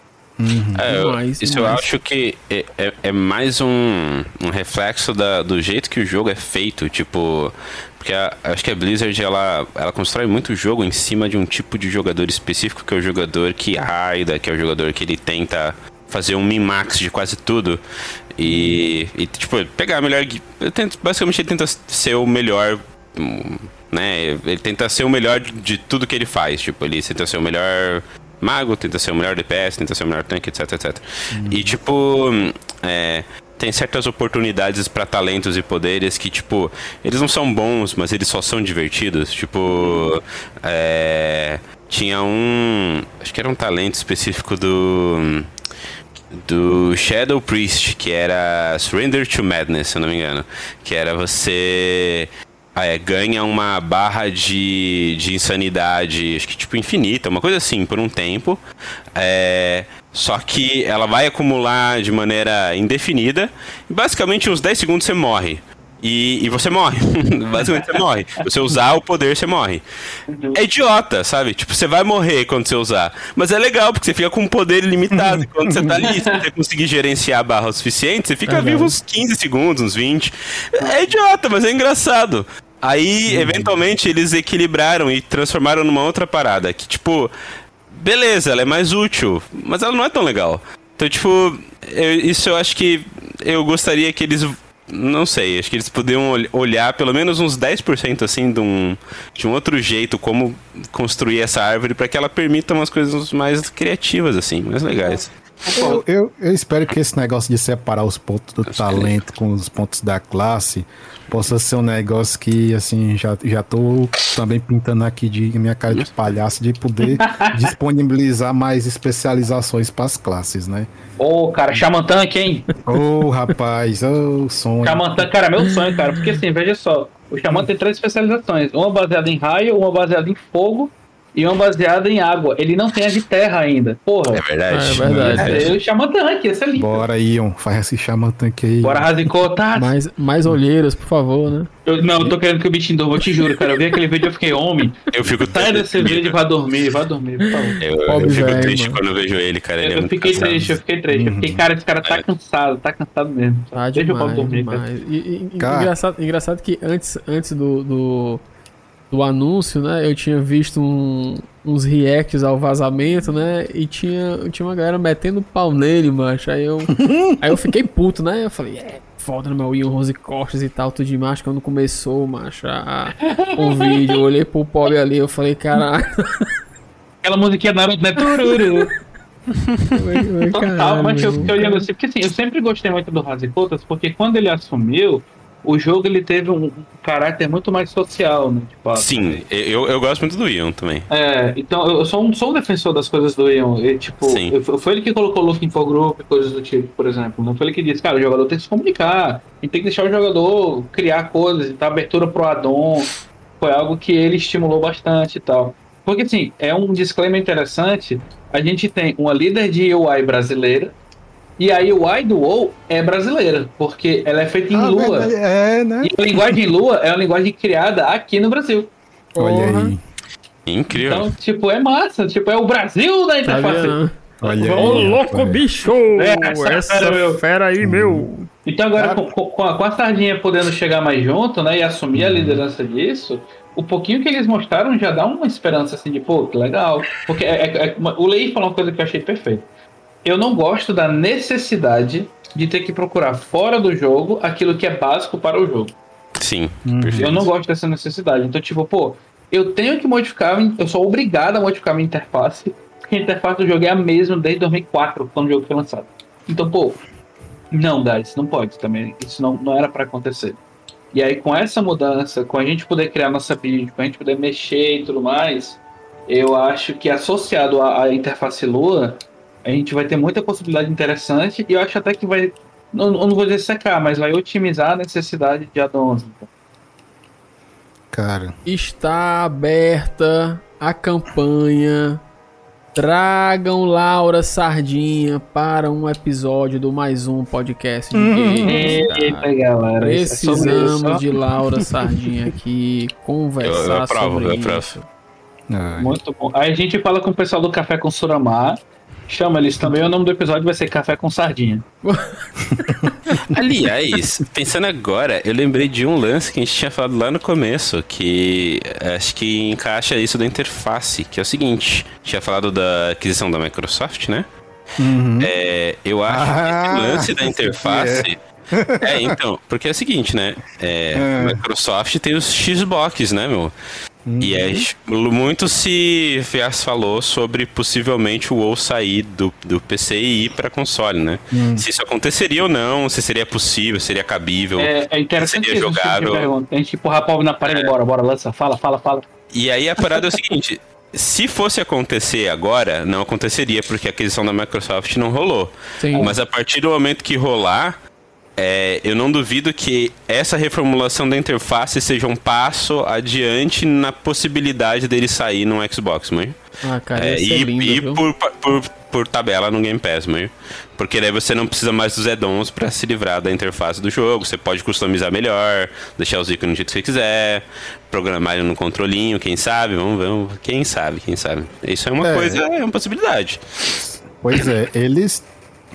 É, eu- Demais, isso eu demais. acho que é, é- é mais um, um reflexo da- do jeito que o jogo é feito, tipo. Porque a- acho que a Blizzard ela, ela constrói muito jogo em cima de um tipo de jogador específico, que é o jogador que raida, que é o jogador que ele tenta fazer um min-max de quase tudo. E, e, tipo, pegar a melhor. tenta- basicamente ele tenta ser o melhor. hum, Né? Ele tenta ser o melhor de, de tudo que ele faz. Tipo, ele tenta ser o melhor mago, tenta ser o melhor DPS, tenta ser o melhor tanque, etc, etc. E tipo, é, tem certas oportunidades pra talentos e poderes que, tipo, eles não são bons, mas eles só são divertidos. Tipo, é, tinha um. Acho que era um talento específico do. Do Shadow Priest, que era Surrender to Madness, se eu não me engano. Que era você ah, é, ganha uma barra de, de insanidade, acho que tipo infinita, uma coisa assim, por um tempo. É, só que ela vai acumular de maneira indefinida. E basicamente, uns 10 segundos você morre. E, e você morre. basicamente, você morre. Você usar o poder, você morre. É idiota, sabe? Tipo, você vai morrer quando você usar. Mas é legal, porque você fica com um poder ilimitado. E quando você tá ali, se você conseguir gerenciar a barra o suficiente, você fica Verdade. vivo uns 15 segundos, uns 20. É idiota, mas é engraçado. Aí, eventualmente, eles equilibraram e transformaram numa outra parada. Que, tipo, beleza, ela é mais útil, mas ela não é tão legal. Então, tipo, eu- isso eu acho que eu gostaria que eles. Não sei, acho que eles poderiam ol- olhar pelo menos uns 10% assim de um, de um outro jeito como construir essa árvore para que ela permita umas coisas mais criativas, assim, mais legais. Eu, eu, eu espero que esse negócio de separar os pontos do talento com os pontos da classe possa ser um negócio que, assim, já, já tô também pintando aqui de minha cara de palhaço de poder disponibilizar mais especializações para as classes, né? Ô, cara, Shaman Tank, hein? Ô, rapaz, ô, sonho. Shaman Tank, cara, meu sonho, cara. Porque assim, veja só. O Shaman tem três especializações. Uma baseada em raio, uma baseada em fogo e uma baseada em água. Ele não tem a de terra ainda. Porra. É verdade. É verdade. É, o Shaman Tank, esse é lindo. Bora, Ion, faz esse Shaman Tank aí. Bora, Razicô, tá? Mais, mais olheiras, por favor, né? Eu, não, eu tô querendo que o bichinho durma, eu te juro, cara. Eu vi aquele vídeo e eu fiquei homem. Eu fico Sai desse vídeo e vai dormir, vai dormir, por favor. Eu, eu Pobre fico velho, triste mano. quando eu vejo ele, cara. Ele é Eu muito fiquei cansado. triste, eu fiquei triste. Eu fiquei, cara, esse cara tá cansado, tá cansado mesmo. Tá Deixa o demais, dormir, cara. demais. E, e- e Cara. engraçado, engraçado que antes, antes do, do, do anúncio, né, eu tinha visto um- uns reacts ao vazamento, né, e tinha, tinha uma galera metendo pau nele, macho. Aí eu, aí eu fiquei puto, né, eu falei, é, foda, meu Ian Rose Costas e tal, tudo de macho, quando começou, macho, a, o vídeo, eu olhei pro pobre ali, eu falei, caralho, Aquela musiquinha da Naruto, né? Tururu. Total, mas eu fiquei olhando assim, porque assim, eu sempre gostei muito do Razicotas, porque quando ele assumiu, o jogo ele teve um caráter muito mais social, né? Tipo, Sim, eu, eu gosto muito do Ion também. É, então eu sou um, sou um defensor das coisas do Ion. E, tipo, Sim. eu- foi ele que colocou o Looking for Group e coisas do tipo, por exemplo. Não foi ele que disse, cara, o jogador tem que se comunicar, gente tem que deixar o jogador criar coisas, então abertura pro addon foi algo que ele estimulou bastante e tal. Porque assim, é um disclaimer interessante. A gente tem uma líder de UI brasileira. E a UI do WoW é brasileira, porque ela é feita em Ah, Lua. verdade, É, né? E a linguagem Lua é uma linguagem criada aqui no Brasil. Olha Porra. aí. Incrível. Então, tipo, é massa. Tipo, é o Brasil da Tá interface. vendo? Olha Ô, aí. louco, rapaz. bicho! É, essa Essa fera, meu. fera aí, meu. Então agora, com, com a, com a Sardinha podendo chegar mais junto, né, e assumir a liderança disso, o pouquinho que eles mostraram já dá uma esperança, assim, de, pô, que legal. Porque é, é- é o Lei falou uma coisa que eu achei perfeita. Eu não gosto da necessidade de ter que procurar fora do jogo aquilo que é básico para o jogo. Sim, Uhum. perfeito. Eu não gosto dessa necessidade. Então, tipo, pô, eu tenho que modificar, eu sou obrigado a modificar minha interface, porque a interface do jogo é a mesma desde 2004, quando o jogo foi lançado. Então, pô, não, guys, não pode também. Isso não, não era pra acontecer. E aí, com essa mudança, com a gente poder criar nossa build, com a gente poder mexer e tudo mais, eu acho que associado à, à interface Lua, a gente vai ter muita possibilidade interessante e eu acho até que vai. Não, eu não vou dizer secar, mas vai otimizar a necessidade de addons. então. Cara, Está aberta a campanha. Tragam Laura Sardinha para um episódio do mais um podcast de games. Eita, galera. é Precisamos isso, de Laura Sardinha aqui conversar Eu- eu aprovo, sobre eu isso. ai. Muito bom. Aí a gente fala com o pessoal do Café com Suramar. Chama eles também. O nome do episódio vai ser Café com Sardinha. Aliás, pensando agora, eu lembrei de um lance que a gente tinha falado lá no começo, que acho que encaixa isso da interface, que é o seguinte, tinha falado da aquisição da Microsoft, né? uhum. É, eu acho que Ah, esse lance da interface. É, então, porque é o seguinte, né? É, É. a Microsoft tem os Xbox, né, meu? E é, muito se se falou sobre possivelmente o WoW sair do, do PC e ir para console, né? Se isso aconteceria ou não, se seria possível, seria cabível. É, é interessante Seria isso, esse tipo de jogável. A gente empurrar a pobre na parede, bora, bora, lança, fala, fala, fala. E aí a parada é o seguinte: se fosse acontecer agora, não aconteceria, porque a aquisição da Microsoft não rolou. Sim. Mas a partir do momento que rolar, é, eu não duvido que essa reformulação da interface seja um passo adiante na possibilidade dele sair no Xbox, mãe. Ah, cara, É, e lindo, e viu? por, por, por tabela no Game Pass, mãe. Porque daí você não precisa mais dos add-ons pra se livrar da interface do jogo. Você pode customizar melhor, deixar os ícones do jeito que você quiser, programar ele no controlinho, quem sabe, vamos ver, quem sabe, quem sabe. Isso é uma É. coisa, é uma possibilidade. Pois é, eles